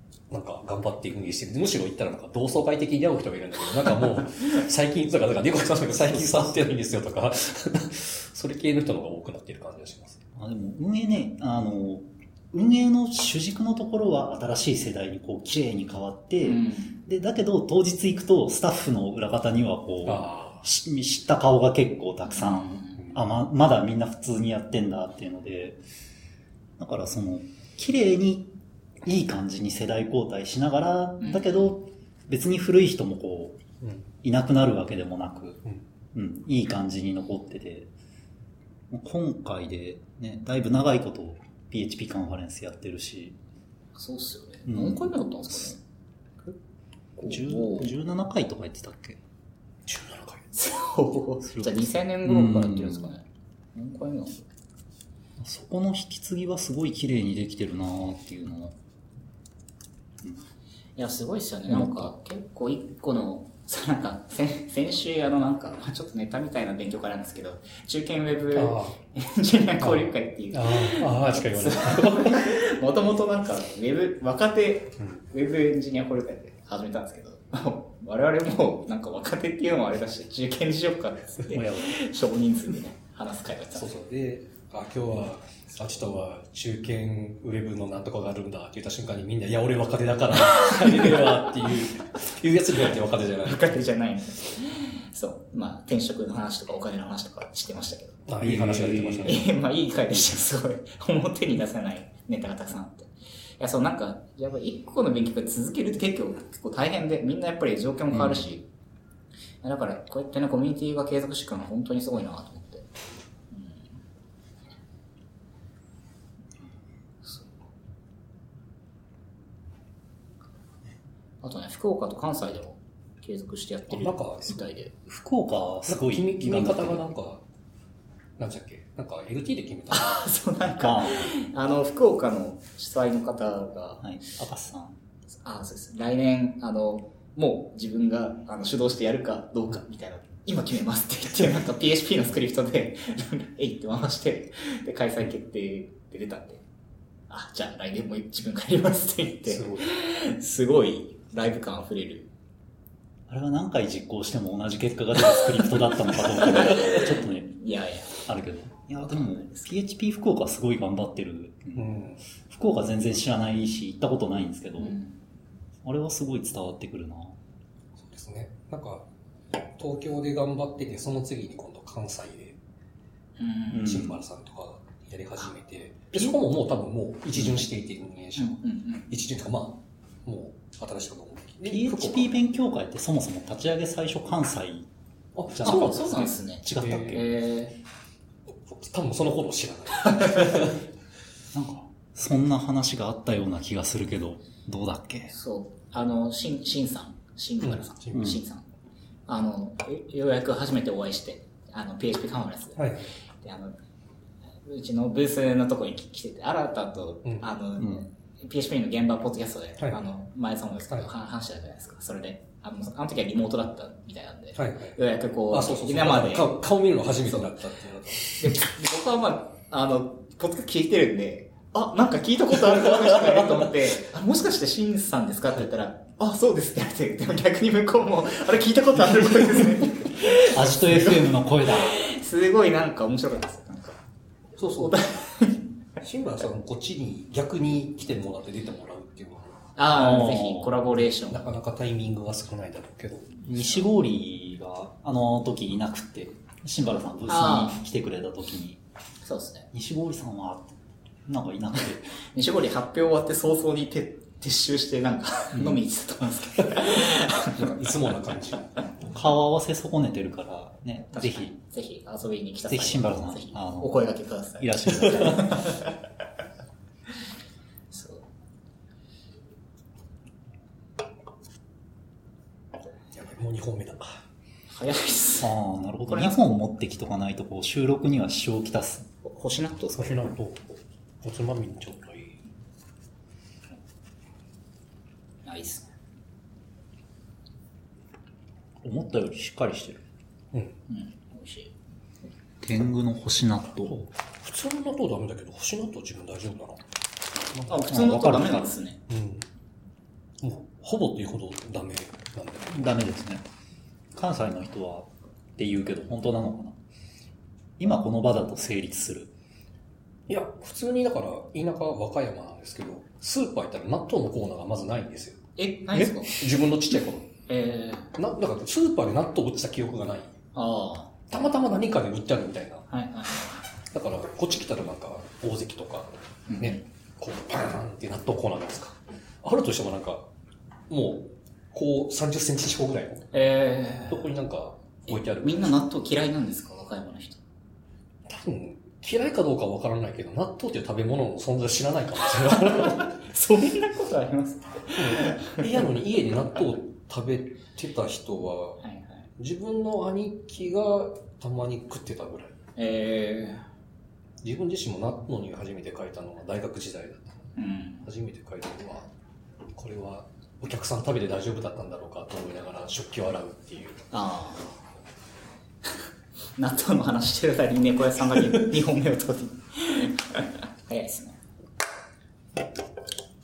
あ、なんか頑張っていくにしてる。むしろ行ったらなんか同窓会的に会う人がいるんだけど、なんかもう、 最近、だから、だから猫さんとか最近触ってないんですよとか、 それ系の人の方が多くなってる感じがします。あでも運営ね、あの、運営の主軸のところは新しい世代にこう綺麗に変わって、うんで、だけど当日行くとスタッフの裏方にはこう、あし知った顔が結構たくさん、あ、ま、まだみんな普通にやってんだっていうので、だからその、綺麗にいい感じに世代交代しながらん、だけど別に古い人もこう、あ、うん。いなくなるわけでもなく、うんうん、いい感じに残ってて、今回でね、だいぶ長いこと PHP カンファレンスやってるし、そうっすよね。うん何回目だったんですかね。結構10 17回とか言ってたっけ17回。そうじゃあ2000年頃からやってるんですかね。何回目なんですかそこの引き継ぎはすごい綺麗にできてるなーっていうのは。いや、すごいっすよね。なんか、結構一個の、 そうなんか、先先週、あの、なんか、まあちょっとネタみたいな勉強会なんですけど、中堅ウェブあ エンジニア交流会っていうあ、、ああ、ああ、しか言わない。もともとなんか、ウェブ、若手うん、ウェブエンジニア交流会で始めたんですけど、 我々も、なんか若手っていうのもあれだし、中堅にしよっかっつって、少人数でね、話す会だったんそうですよ。そう。で、あ、今日は、あちとは中堅ウェブのなんとかがあるんだって言った瞬間にみんな、いや、俺若手だ から、入れてるわっていう、いうやつになって若手じゃない。若手じゃないんでそう。まあ、転職の話とかお金の話とかしてましたけど。あ、いい話が出てましたね。えー まあいい回でした、すごい。表に出せないネタがたくさんあって。いや、そう、なんか、やっぱ一個の勉強会続けるって結構結構大変で、みんなやっぱり状況も変わるし、いやだから、こうやってね、コミュニティが継続していくのは本当にすごいなと思って。うんそうあとね、福岡と関西でも継続してやってるあなんかみたいで。福岡はすごい決め決め方がななんか、なんじゃっけ、なんか LT で決めた。 そう、なんか、か、あの、福岡の主催の方が、はい、赤瀬さん。あそうです来年あのもう自分があの主導してやるかどうかみたいな今決めますって言ってなんか PHP のスクリプトで なんかえいって回してで開催決定で出たんであじゃあ来年も自分がやりますって言すっごい。てすごいライブ感あふれるあれは何回実行しても同じ結果が出るスクリプトだったのかどうかがちょっとね、いやいやあるけど。いや、でも、PHP 福岡すごい頑張ってる。ううんん。福岡全然知らないし、行ったことないんですけど、うんあれはすごい伝わってくるな。そうですね。なんか、東京で頑張ってて、その次に今度関西で、うんうん新丸さんとかがやり始めて、で、そこももう多分もう一巡していて、運営者はうん一巡とか、まあ、もう新しいこともで PHP 勉強会ってそもそも立ち上げ最初関西違っあ、じゃあそうなんあですそうなんですねたっけ、え多分その頃知らない。なんか、そんな話があったような気がするけど、どうだっけ ー、そうあのしんしんさんしんからさん、うんしんさんあのえようやく初めてお会いしてあの PHP カンファレンスではい。であのうちのブースのとこに来てて新たと、うんあのん PHP の現場ポッドキャストで、はいあの前そのですけど、はいは話したじゃないですかそれであのあの時はリモートだったみたいなんで、はい。ようやくこうあ、そうそうそう。今まで顔顔見るの初めてだったっていうのと。で僕はまああのポッドキャスト聞いてるんであなんか聞いたことある話だねと 思ってあもしかしてしんさんですかって言ったらあそうですって言われてでも逆に向こうもあれ聞いたことある声ですね アジト FM の声だ。すごいなんか面白かったですなんかそうそそうう。新村さん、こっちに逆に来てもらって出てもらうっていうのは、あおあーぜひコラボレーションなかなかタイミングが少ないだろうけど。西郡があの時いなくて、新原さんブースに来てくれた時に、そうですね西郡さんは、なんかいなくて。西堀発表終わって早々に撤撤収してなんか飲みに行ってたと思うんです けど。いつもな感じ。顔合わせ損ねてるから、ね、ぜ確かひに、。ぜひ遊びに来たぜひシンバルさんぜひあのお声掛けください。いらっしゃい ませ。そう。やばい、もう2本目だ。早いっす。ああ、なるほこど。れ2本持ってきとかないと、こう、収録には支障をきたす。 星納豆そさん。れなんと、おつまみにちょうどいい。ないっすね。思ったよりしっかりしてる。うん。うん。美味しい。天狗の星納豆。普通の納豆ダメだけど、星納豆自分大丈夫だあ、普通の納豆ダメなんですね。な。うん。もう、ほぼっていうほどダメなんだけダメですね。関西の人はって言うけど、本当なのかな今この場だと成立する。ど。いや、普通にだから、田舎和歌山なんですけど、スーパー行ったら納豆のコーナーがまずないんですよ。え、ないっすか自分のちっちゃい頃。えー、な、だからスーパーで納豆落ちた記憶がない。あたまたま何かで売ってあるみたいな。あ、はいはい。だから、こっち来たらなんか、大関とか、ね、こう、パーンって納豆コーナーなんですか。あるとしてもなんか、もう、こう、30センチ四方ぐらいの、えそこになんか置いてあー、る。みんな納豆嫌いなんですか和歌山の人。多分、嫌いかどうかはわからないけど、納豆っていう食べ物の存在知らないかもしれなそんなことあります い。なのに家で納豆食べてた人は、はいはい。自分の兄貴がたまに食ってたぐらい。え自分自身も納豆に初めて書いたのは大学時代だった。ー、うん。初めて書いたのはこれはお客さん食べて大丈夫だったんだろうかと思いながら食器を洗うっていうああ。納豆の話してる間に猫屋さんが2本目を取り。早いですね。